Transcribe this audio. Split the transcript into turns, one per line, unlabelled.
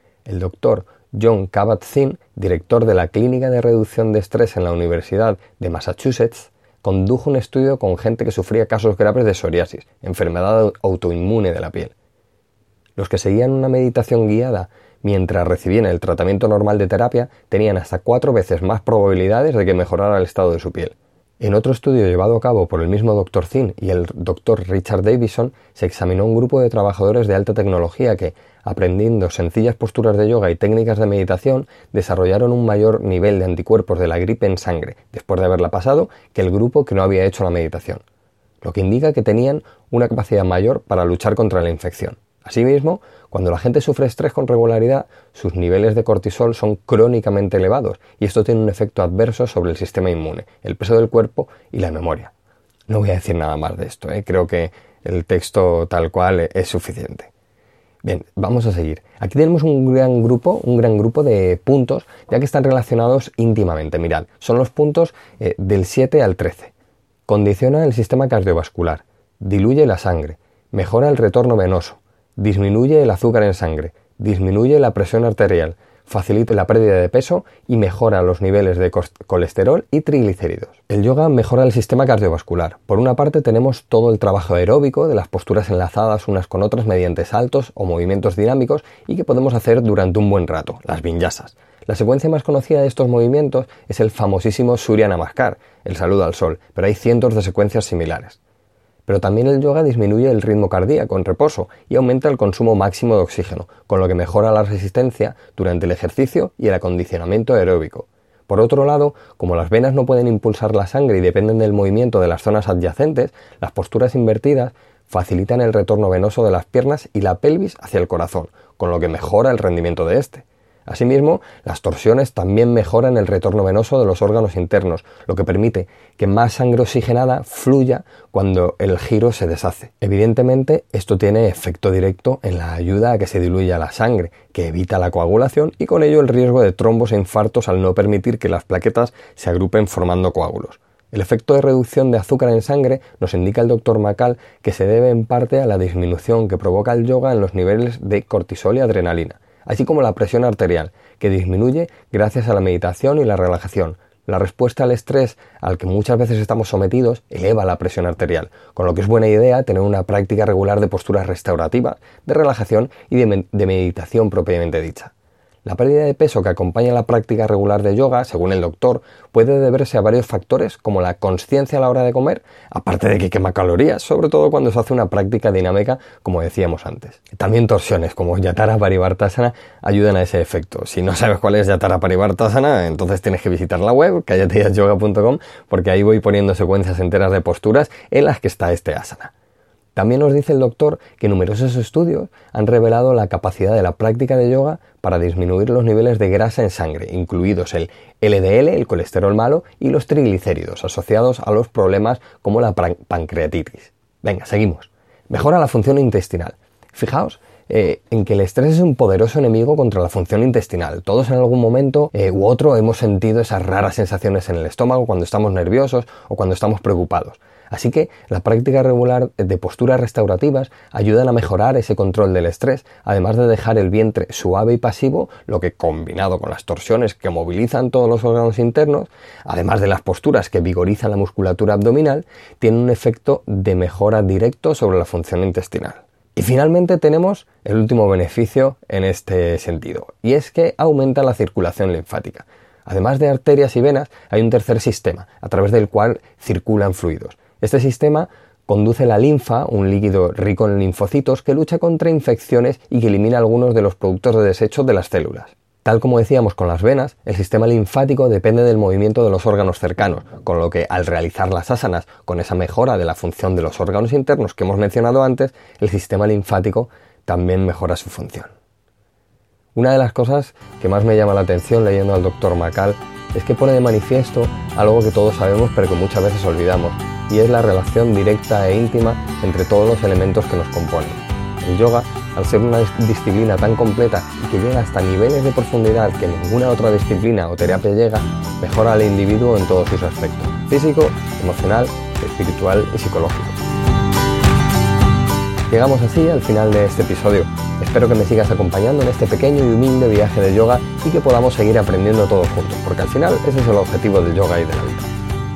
El doctor John Kabat-Zinn, director de la Clínica de Reducción de Estrés en la Universidad de Massachusetts, condujo un estudio con gente que sufría casos graves de psoriasis, enfermedad autoinmune de la piel. Los que seguían una meditación guiada mientras recibían el tratamiento normal de terapia tenían hasta cuatro veces más probabilidades de que mejorara el estado de su piel. En otro estudio llevado a cabo por el mismo Dr. Zinn y el Dr. Richard Davison, se examinó un grupo de trabajadores de alta tecnología que, aprendiendo sencillas posturas de yoga y técnicas de meditación, desarrollaron un mayor nivel de anticuerpos de la gripe en sangre, después de haberla pasado, que el grupo que no había hecho la meditación, lo que indica que tenían una capacidad mayor para luchar contra la infección. Asimismo, cuando la gente sufre estrés con regularidad, sus niveles de cortisol son crónicamente elevados y esto tiene un efecto adverso sobre el sistema inmune, el peso del cuerpo y la memoria. No voy a decir nada más de esto, ¿eh? creo que el texto tal cual es suficiente. Bien, vamos a seguir. Aquí tenemos un gran grupo, un gran grupo de puntos, ya que están relacionados íntimamente. Mirad, son los puntos eh, del 7 al 13. Condiciona el sistema cardiovascular, diluye la sangre, mejora el retorno venoso, disminuye el azúcar en sangre, disminuye la presión arterial, facilita la pérdida de peso y mejora los niveles de colesterol y triglicéridos. El yoga mejora el sistema cardiovascular. Por una parte tenemos todo el trabajo aeróbico de las posturas enlazadas unas con otras mediante saltos o movimientos dinámicos y que podemos hacer durante un buen rato, las vinyasas. La secuencia más conocida de estos movimientos es el famosísimo Surya Namaskar, el saludo al sol, pero hay cientos de secuencias similares pero también el yoga disminuye el ritmo cardíaco en reposo y aumenta el consumo máximo de oxígeno, con lo que mejora la resistencia durante el ejercicio y el acondicionamiento aeróbico. Por otro lado, como las venas no pueden impulsar la sangre y dependen del movimiento de las zonas adyacentes, las posturas invertidas facilitan el retorno venoso de las piernas y la pelvis hacia el corazón, con lo que mejora el rendimiento de este. Asimismo, las torsiones también mejoran el retorno venoso de los órganos internos, lo que permite que más sangre oxigenada fluya cuando el giro se deshace. Evidentemente, esto tiene efecto directo en la ayuda a que se diluya la sangre, que evita la coagulación y con ello el riesgo de trombos e infartos al no permitir que las plaquetas se agrupen formando coágulos. El efecto de reducción de azúcar en sangre nos indica el doctor Macal que se debe en parte a la disminución que provoca el yoga en los niveles de cortisol y adrenalina así como la presión arterial, que disminuye gracias a la meditación y la relajación. La respuesta al estrés al que muchas veces estamos sometidos eleva la presión arterial, con lo que es buena idea tener una práctica regular de posturas restaurativas, de relajación y de, meditación propiamente dicha. La pérdida de peso que acompaña la práctica regular de yoga, según el doctor, puede deberse a varios factores como la conciencia a la hora de comer, aparte de que quema calorías, sobre todo cuando se hace una práctica dinámica como decíamos antes. También torsiones como Yatara Parivartasana ayudan a ese efecto. Si no sabes cuál es Yatara Parivartasana, entonces tienes que visitar la web yoga.com porque ahí voy poniendo secuencias enteras de posturas en las que está este asana. También nos dice el doctor que numerosos estudios han revelado la capacidad de la práctica de yoga para disminuir los niveles de grasa en sangre, incluidos el LDL, el colesterol malo, y los triglicéridos, asociados a los problemas como la pancreatitis. Venga, seguimos. Mejora la función intestinal. Fijaos eh, en que el estrés es un poderoso enemigo contra la función intestinal. Todos en algún momento eh, u otro hemos sentido esas raras sensaciones en el estómago cuando estamos nerviosos o cuando estamos preocupados. Así que la práctica regular de posturas restaurativas ayudan a mejorar ese control del estrés, además de dejar el vientre suave y pasivo, lo que combinado con las torsiones que movilizan todos los órganos internos, además de las posturas que vigorizan la musculatura abdominal, tiene un efecto de mejora directo sobre la función intestinal. Y finalmente tenemos el último beneficio en este sentido, y es que aumenta la circulación linfática. Además de arterias y venas, hay un tercer sistema, a través del cual circulan fluidos. Este sistema conduce la linfa, un líquido rico en linfocitos que lucha contra infecciones y que elimina algunos de los productos de desecho de las células. Tal como decíamos con las venas, el sistema linfático depende del movimiento de los órganos cercanos, con lo que al realizar las asanas con esa mejora de la función de los órganos internos que hemos mencionado antes, el sistema linfático también mejora su función. Una de las cosas que más me llama la atención leyendo al doctor Macal es que pone de manifiesto algo que todos sabemos pero que muchas veces olvidamos, y es la relación directa e íntima entre todos los elementos que nos componen. El yoga, al ser una disciplina tan completa y que llega hasta niveles de profundidad que ninguna otra disciplina o terapia llega, mejora al individuo en todos sus aspectos, físico, emocional, espiritual y psicológico. Llegamos así al final de este episodio. Espero que me sigas acompañando en este pequeño y humilde viaje de yoga y que podamos seguir aprendiendo todos juntos, porque al final ese es el objetivo del yoga y de la vida.